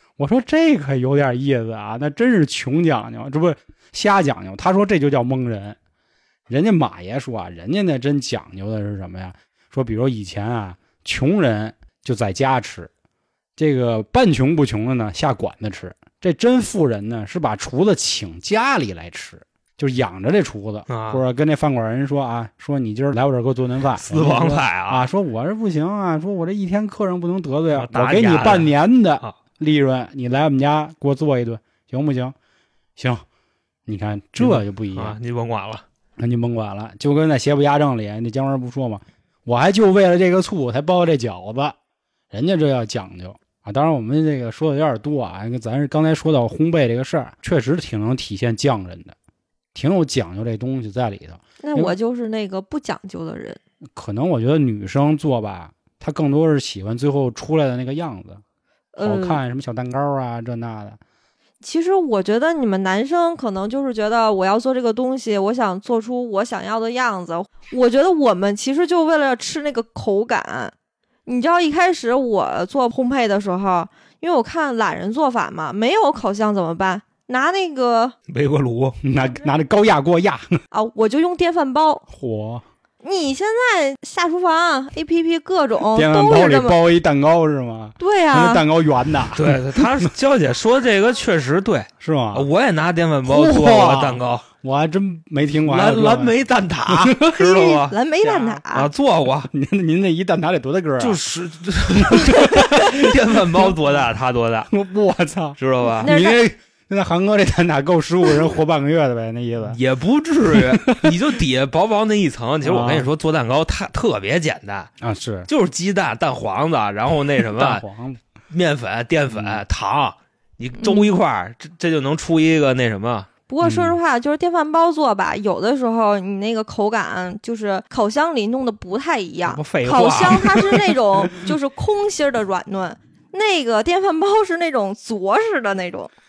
我说这可有点意思啊，那真是穷讲究，这不瞎讲究。他说这就叫蒙人。人家马爷说啊，人家那真讲究的是什么呀？说比如以前啊，穷人就在家吃，这个半穷不穷的呢下馆子吃，这真富人呢是把厨子请家里来吃，就养着这厨子，啊或者跟那饭馆人说啊，说你今儿来我这儿给我做顿饭，私房菜啊啊，，说我这不行啊，说我这一天客人不能得罪啊，打我给你架的半年啊的利润，你来我们家给我做一顿，行不行？行，你看这就不一啊样，，你甭管了，那您甭管了，就跟在邪不压正里，那姜文不说嘛，我还就为了这个醋才包这饺子，人家这要讲究啊。当然我们这个说的有点多啊，咱是刚才说到烘焙这个事儿，确实挺能体现匠人的。挺有讲究这东西在里头。那因为我就是那个不讲究的人，可能我觉得女生做吧，她更多是喜欢最后出来的那个样子，好嗯，看，什么小蛋糕啊，这那的。 其实我觉得你们男生可能就是觉得我要做这个东西，我想做出我想要的样子。我觉得我们其实就为了吃那个口感。你知道一开始我做烘焙的时候，因为我看懒人做法嘛，没有烤箱怎么办？拿那个微波炉，拿拿着高压锅压啊，我就用电饭煲。火，你你现在下厨房 A P P 各种电饭哦都煲是里这么包一蛋糕是吗？对那啊，蛋糕圆的 对，他娇姐说这个确实 对，是吗？啊哦我也拿电饭煲做过蛋糕，我还真没听过。蓝蓝，莓蛋 挞，知道吗？蓝莓哎蛋挞啊，做过，您 您那一蛋挞得多大个儿啊？就是 电饭煲多大，它多大， 我操！知道吧？那你是这那韩哥这蛋挞够十五个人活半个月的呗，那意 思。也不至于，你就底下薄薄那一 层。其实我跟你说，做蛋糕它特别简单，啊，是就是鸡蛋、蛋黄子，然后那什蛋么黄面粉、淀粉嗯、糖，你粥一块儿，这这就能出一个那什么。不过嗯说实话，就是电饭煲做吧，有的时候你那个口感就是烤箱里弄的不太一样不。废话烤箱它是 那种就是空心儿的软嫩，那个电饭煲是那种啄式的那种。